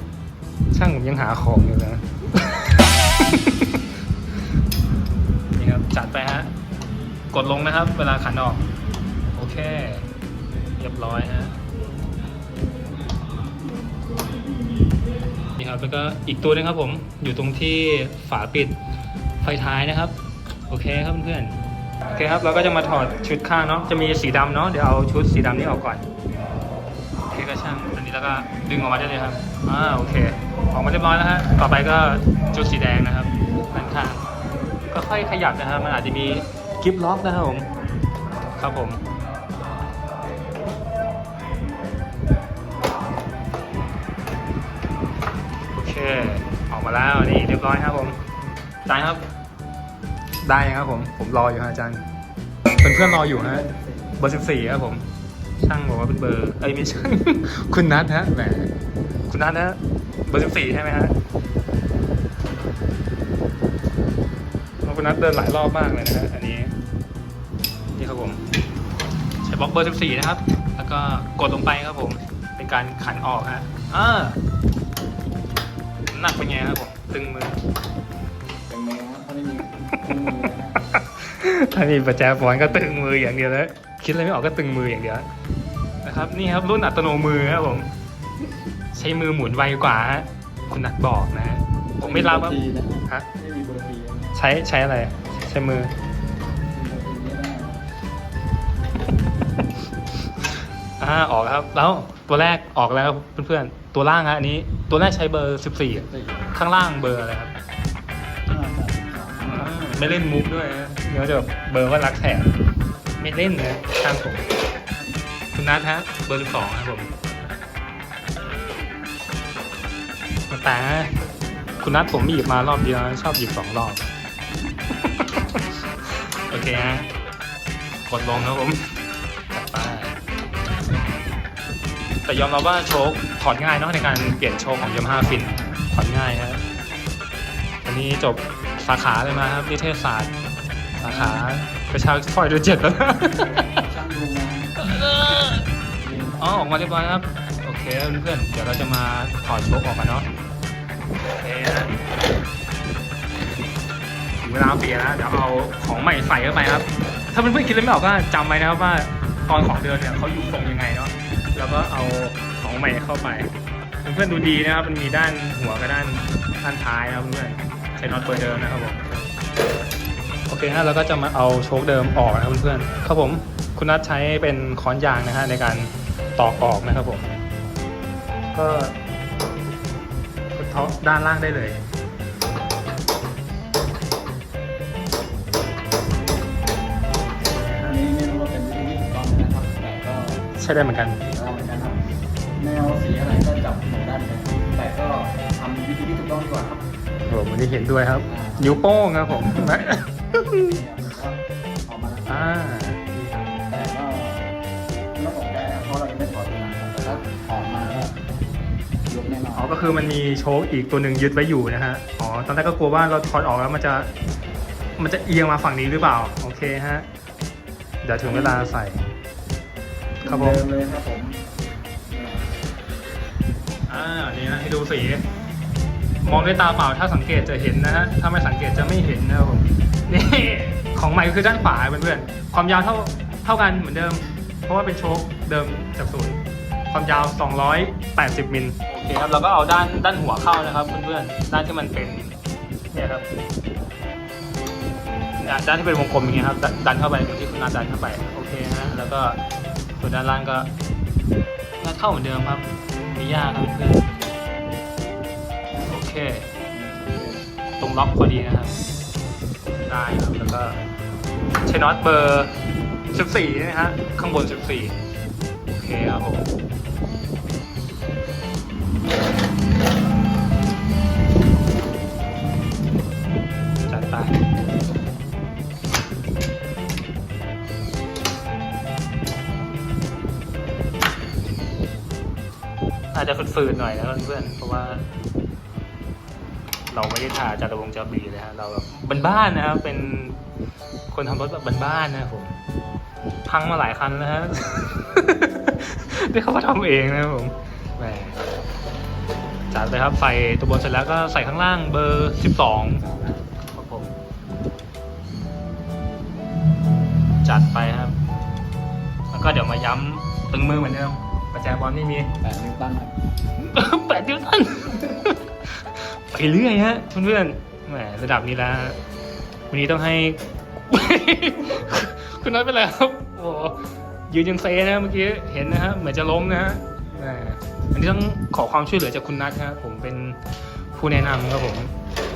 ช่างผมยังหาของอยู่นะนี่ครับจัดไปฮะกดลงนะครับ เวลาขันออก โอเค เรียบร้อยฮะ ครับ แล้วก็อีกตัวหนึงครับผมอยู่ตรงที่ฝาปิดไฟท้ายนะครับ โอเคครับเพื่อนๆโอเคครับเราก็จะมาถอดชุดข้างเนาะจะมีสีดำเนาะเดี๋ยวเอาชุดสีดำนี้ออกก่อนโอเคก็ช่างอันนี้แล้วก็ดึงออกมาได้เลยครับอ่าโอเคออกมาเรียบร้อยแล้วฮะต่อไปก็ชุดสีแดงนะครับด้านข้างก็ค่อยขยับนะครับมันอาจจะมีกิฟล็อกนะครับผมครับผม อเคออกมาแล้วนี่เรียบร้อยครับผมได้ครับ ได้ครับผม ผมรออยู่ฮะอาจารย์เพื่อนๆรออยู่ฮะเบอร์สิบสี่ครับผม ช่างบอกว่าเป็นเบอร์เอ้ยไม่ใช่คุณนัทฮะแหมคุณนัทฮะเบอร์สิบสี่ใช่ไหมฮะคุณนัทเดินหลายรอบมากเลยนะฮะอันนี้นี่ครับผมใช้บล็อกเบอร์14นะครับ แล้วก็กดลงไปครับผม เป็นการขันออกฮะอ่าน้ำ หนักเป็นไงครับผมตึงมือเป็นไงครับเขาไม่มีเครื่องมือนะถ้ามีประแจบอลก็ตึงมืออย่างเดียวแล้วคิดอะไรไม่ออกก็ตึงมืออย่างเดียวนะครับนี่ครับรุ่นอัตโนมือครับผม ใช้มือหมุนไวกว่าฮะคุณนักบอกนะฮะผมไม่รับครับทีนะฮะไม่มีเบอร์ทีนะใช้ใช้อะไร ใช้มือมีเบอร์ทีไม่ได้อ่าออกแล้วครับ แล้วตัวแรกออกแล้วเพื่อนๆตัวล่างฮะอันนี้ ตัวแรกใช้เบอร์ 14สี่ข้างล่างเบอร์อะไรครับอ่าไม่เล่นมุกด้วยนะเดี๋ยวจะแบบเบอร์ว่ารักแถมไม่เล่นนะข้างผม คุณนัทฮะเบอร์ 12ครับผมแต่คุณนัทผมหยิบมารอบเดียวชอบหยิบสองรอบ โอเคฮะกดลงครับผมจัดไปแต่ยอมรับว่าโชค อดง่ายเนาะในการเปลี่ยนโชคของย a ม a h a ฟินถอดง่ายฮะอันนี้จบสาขาเลยมาครับนิเทศศาสตร์สาขาประชาฟอยเดือนเจ็ดแล้วนะช่างดูงานอ๋อออกมาเรียบร้อยครับ โอเคเพื่อนๆเดี๋ยวเราจะมาถอดโชคออกกันเนาะโอเคฮะถึงเวลาเปลี่ยนแล้วเดี๋ยวเอาของใหม่ใส่เข้าไปครับ ถ้าเพื่อนๆคิดอะไรไม่ออกก็จำไว้นะครับว่าตอนของเดินเนี่ยเขาอยู่ตรงยังไงเนาะแล้วก็เอาของ ใหม่เข้าไปเพื่อนๆดูดีนะครับมันมีด้านหัวกับด้านด้านท้ายนะครับเพื่อนๆใช้น็อตเบอร์เดิมนะครับผมโอเคฮะเราก็จะมาเอาโชคเดิมออกนะครับเพื่อนๆครับผมคุณนัทใช้เป็นค้อนยางนะฮะในการตอกออกนะครับผมก็เท้าด้านล่างได้เลยอันนี้ไม่รู้ว่าเป็นวิธีที่ถูกต้องไหมนะครับแต่ก็ใช้ได้เหมือนกัน เราเหมือนกันครับแนวสีอะไรก็จับเหมือนกันเลยแต่ก็ทำวิธีที่ถูกต้องดีกว่าครับผมวันนี้เห็นด้วยครับ นิ้วโป้งครับผมเนี่ยมันก็ออกมาแล้วอ่า แต่ก็ไม่ต้องตกใจนะเพราะเรายังไม่ถอดตัวนะครับแต่ถ้าถอดมาก็ยกแน่นอนอ๋อก็คือมันมีโชคอีกตัวหนึ่งยึดไว้อยู่นะฮะ อ๋อ ตอนแรกก็กลัวว่าเราถอดออกแล้วมันจะ มันจะเอียงมาฝั่งนี้หรือเปล่า โอเคฮะ เดี๋ยวถึงเวลาใส่ ครับผม เดิมเลยครับผม อ่านี่นะให้ดูสี มองด้วยตาเปล่าถ้าสังเกตจะเห็นนะฮะ ถ้าไม่สังเกตจะไม่เห็นนะครับผมนี่ของใหม่คือด้านขวาเพื่อนๆ ความยาวเท่าเท่ากันเหมือนเดิม เพราะว่าเป็นโชคเดิมจากศูนย์ความยาว 280 มิล โอเคครับ เราก็เอาด้านด้านหัวเข้านะครับเพื่อนๆ ด้านที่มันเป็นเนี่ยครับด้านที่เป็นวงกลมอย่างเงี้ยครับ ดันดันเข้าไปตรงที่คุณนัทดันเข้าไป โอเคฮะ แล้วก็ส่วนด้านล่างก็งัดเข้าเหมือนเดิมครับ ไม่ยากครับเพื่อนๆโอเค ตรงล็อกพอดีนะครับ ได้ครับแล้วก็ใช้น็อตเบอร์ 14 นะฮะ ข้างบน 14 โอเคครับผม อาจจะฝืดๆหน่อยนะเพื่อนๆเพราะว่า เราไม่ได้ถ่าจารวงจาบีเลยฮะเราแบบบ้านๆนะครับเป็นคนทำรถแบบบ้านๆนะผมพังมาหลายคันแล้วฮะที่เขามาทำเองนะผมแหมจัดเลยครับใส่ตัวบนเสร็จแล้วก็ใส่ข้างล่างเบอร์สิบสองครับผมจัดไปครับ แล้วก็เดี๋ยวมาย้ำตึงมือเหมือนเดิม ระแจบอลนี่มีแปดนิ้วตั้งครับแปดนิ้วตันไปเรื่อยฮะเพื่อนๆแหมระดับนี้แล้ววันนี้ต้องให้ คุณน้อยไปแล้วครับโอ้ยืนยังเซนะเมื่อกี้เห็นนะฮะเหมือนจะล้มนะฮะอันนี้ต้องขอความช่วยเหลือจากคุณนัทครับผมเป็นผู้แนะนำครับผม